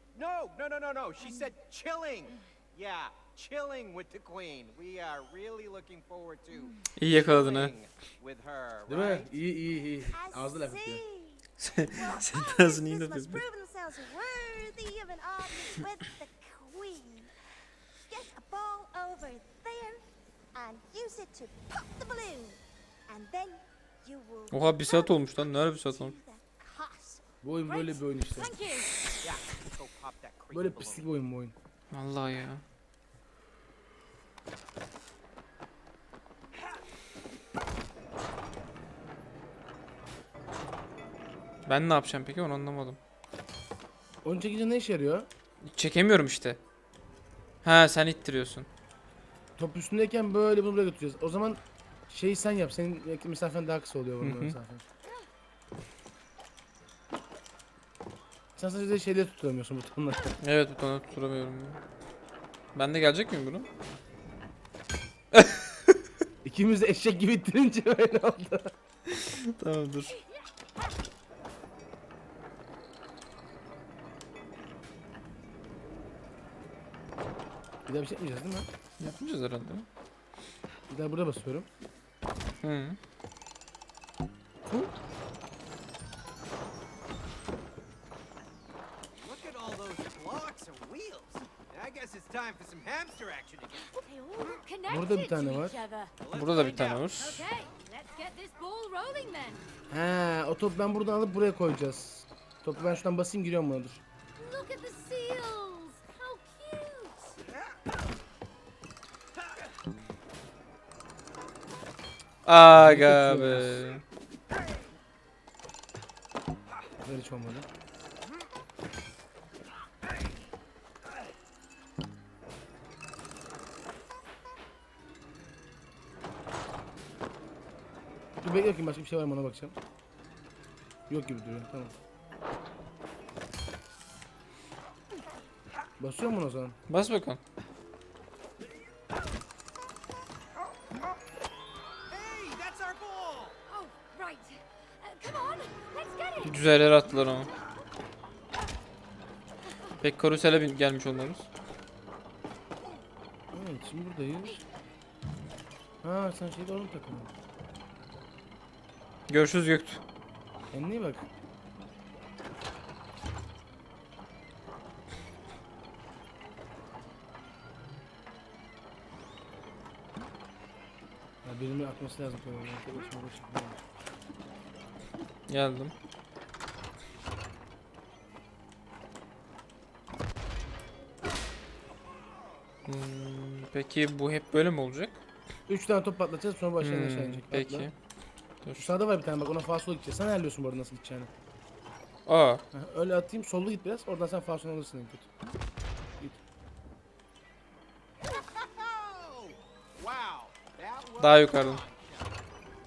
No, no, no, no, no. She said chilling. Yeah, chilling with the queen. We are really looking forward to İyi yakaladın ha. chilling with her, Değil mi? right? İyi iyi iyi. Ağzı laf ediyor. Sen iyi prove themselves worthy of an audience with the queen. Get a ball over there and use it to pop the balloon. And then you will Oha bir saat olmuş lan. Ne ara bir saat to olmuş? Bu oyun böyle bir oyun işte. Thank you. Böyle pislik bir oyun bu oyun. Vallahi ya. Ben ne yapacağım peki onu anlamadım. Oyun çekince ne işe yarıyor? Çekemiyorum işte. Ha sen ittiriyorsun. Top üstündeyken böyle bunu buraya götüreceğiz. O zaman şeyi sen yap. Senin mesafen daha kısa oluyor bunun hı. mesafen. Sen sadece şeyleri tutturamıyorsun butonları. Evet tutturamıyorum. ya. Ben de gelecek miyim bunu? İkimiz de eşek gibi ittirince öyle oldu. tamam dur. Bir daha bir şey yapmayacağız değil mi? Yapmayacağız herhalde. Bir daha burada basıyorum. Hı. Look at all those blocks and wheels. I guess it's time for some hamster action again. They all look connected Burada bir tane var. Burada da bir tane var. He, o topu ben buradan alıp buraya koyacağız. Topu ben şuradan basayım giriyorum buna dur. Aga be. Böyle hiç olmadı. Dur bekle bakayım başka bir şey var mı ona bakacağım. Yok gibi duruyor tamam. Basıyor mu o zaman? Bas bakalım. Güzel yer attılar ama. Pek karusele gelmiş onlarız. Evet şimdi buradayız. Ha sen şeyde oğlum takımı. Görüşürüz Göktü. Kendine iyi bak. Ya birinin atması lazım. Geldim. Hmm, peki bu hep böyle mi olacak? Üç tane top patlatacağız sonra başlayalım Hmm, aşağı inecek. peki. Atla. Dur. Sağda var bir tane bak ona fasul gideceğiz. Sen ayarlıyorsun bu arada nasıl gideceğini. Aa, Ha, öyle atayım sollu git biraz oradan sen fasul alırsın en kötü. Was daha yukarıdan.